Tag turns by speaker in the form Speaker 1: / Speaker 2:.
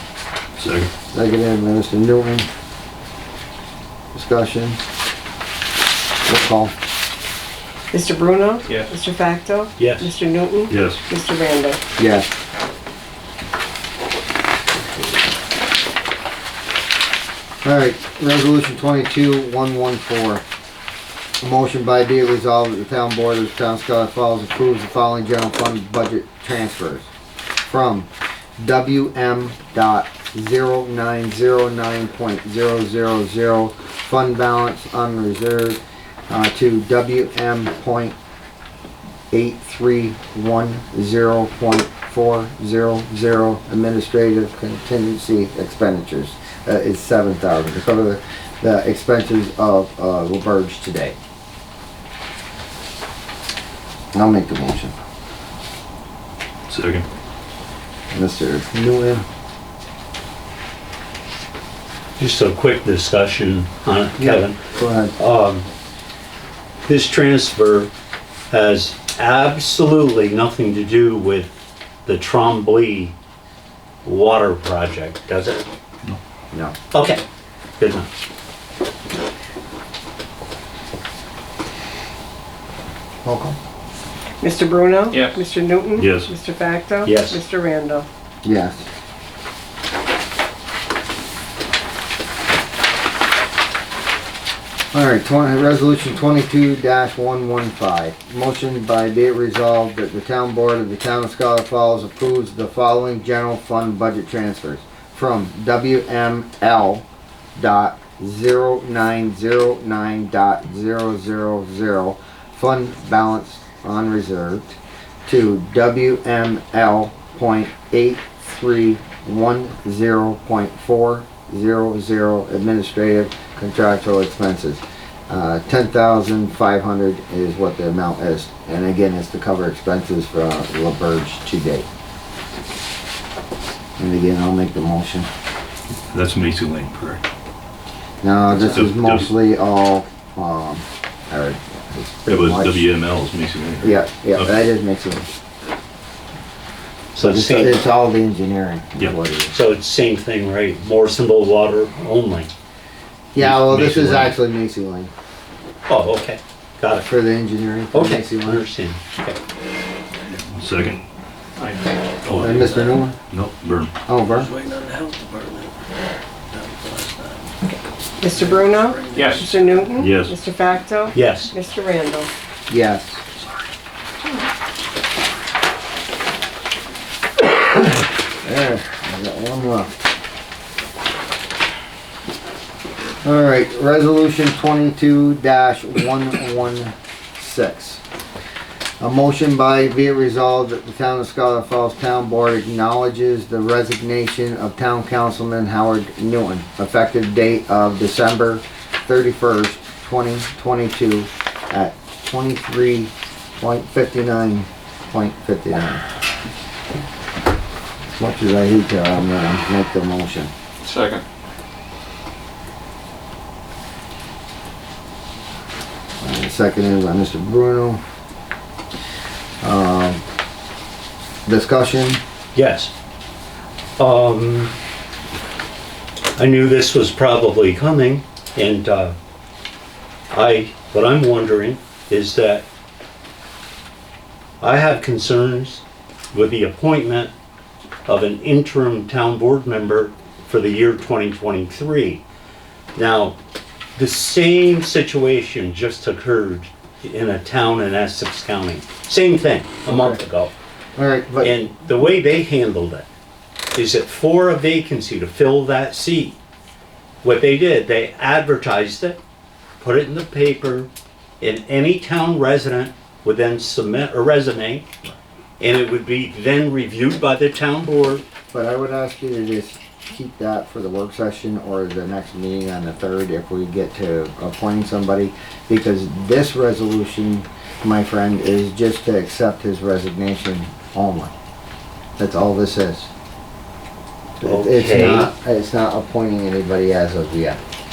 Speaker 1: Second.
Speaker 2: seconded by Mr. Newton. Discussion. Roll call.
Speaker 3: Mr. Bruno?
Speaker 4: Yes.
Speaker 3: Mr. Facto?
Speaker 4: Yes.
Speaker 3: Mr. Newton?
Speaker 1: Yes.
Speaker 3: Mr. Randall?
Speaker 2: Yes. All right, resolution twenty-two, one, one, four. A motion by be it resolved that the town board of the town of Scholar Falls approves the following general fund budget transfers. From WM dot zero nine zero nine point zero zero zero, fund balance unreserved, uh, to WM point 8310.400 administrative contingency expenditures uh, is 7,000 to cover the- the expenses of uh, LaBerge today. I'll make the motion.
Speaker 1: Second.
Speaker 2: Mr. Nguyen?
Speaker 5: Just a quick discussion on it, Kevin.
Speaker 2: Go ahead.
Speaker 5: Um, This transfer has absolutely nothing to do with the Trombley water project, does it?
Speaker 2: No.
Speaker 5: Okay, good enough.
Speaker 2: Roll call.
Speaker 3: Mr. Bruno?
Speaker 4: Yes.
Speaker 3: Mr. Newton?
Speaker 1: Yes.
Speaker 3: Mr. Facto?
Speaker 5: Yes.
Speaker 3: Mr. Randall?
Speaker 2: Yes. All right, twenty, resolution twenty-two one one five. Motion by be it resolved that the town board of the town of Scholar Falls approves the following general fund budget transfers from WML dot zero nine zero nine dot zero zero zero, fund balance unreserved, to WML point eight three one zero point four zero zero administrative contractual expenses. Uh, ten thousand five hundred is what the amount is, and again, it's to cover expenses for uh, LaBerge to date. And again, I'll make the motion.
Speaker 1: That's Macy Lane, correct?
Speaker 2: No, this
Speaker 1: So,
Speaker 2: is
Speaker 1: W-
Speaker 2: mostly all, um, Eric. it's
Speaker 1: It
Speaker 2: pretty
Speaker 1: was
Speaker 2: much-
Speaker 1: WML's Macy Lane. right?
Speaker 2: Yeah, yeah,
Speaker 1: Okay.
Speaker 2: that is mixing.
Speaker 5: So it's
Speaker 2: It's,
Speaker 5: same,
Speaker 2: it's all the engineering. is
Speaker 1: Yeah.
Speaker 2: what it is.
Speaker 5: so it's same thing, right? Morrisonville water only.
Speaker 2: Yeah, well, this
Speaker 1: Macy
Speaker 2: is
Speaker 1: Lane.
Speaker 2: actually Macy Lane
Speaker 5: Oh, okay, got it.
Speaker 2: for the engineering. for
Speaker 5: Okay,
Speaker 2: Macy Lane.
Speaker 5: understand. Okay.
Speaker 1: Second. Oh,
Speaker 2: And Mr. Newman,
Speaker 1: No, burn.
Speaker 2: oh, Vern,
Speaker 6: waiting on the health department. That was last night.
Speaker 3: Mr. Bruno?
Speaker 4: Yes.
Speaker 3: Mr. Newton?
Speaker 1: Yes.
Speaker 3: Mr. Facto?
Speaker 5: Yes,
Speaker 3: Mr. Randall?
Speaker 2: yes. There, I got one left. All right, resolution twenty-two one one six. A motion by be it resolved that the town of Scholar Falls Town Board acknowledges the resignation of town councilman Howard Newton, effective date of December thirty-first, twenty twenty-two, at twenty-three point fifty-nine point fifty-nine. As much as I hate to, I'm gonna make the motion.
Speaker 4: Second.
Speaker 2: And Seconded by Mr. Bruno. Um, discussion,
Speaker 5: yes. Um, I knew this was probably coming and, uh, I, what I'm wondering is that I have concerns with the appointment of an interim town board member for the year 2023. Now, the same situation just occurred in a town in Essex County. Same thing, a month ago.
Speaker 2: alright, but,
Speaker 5: And the way they handled it is that for a vacancy to fill that seat, what they did, they advertised it, put it in the paper, and any town resident would then submit a resume, and it would be then reviewed by the town board.
Speaker 2: but I would ask you to just keep that for the work session or the next meeting on the third if we get to appointing somebody. Because this resolution, my friend, is just to accept his resignation only. That's all this is. It- It's
Speaker 5: Okay.
Speaker 2: not, it's not appointing anybody as of yet,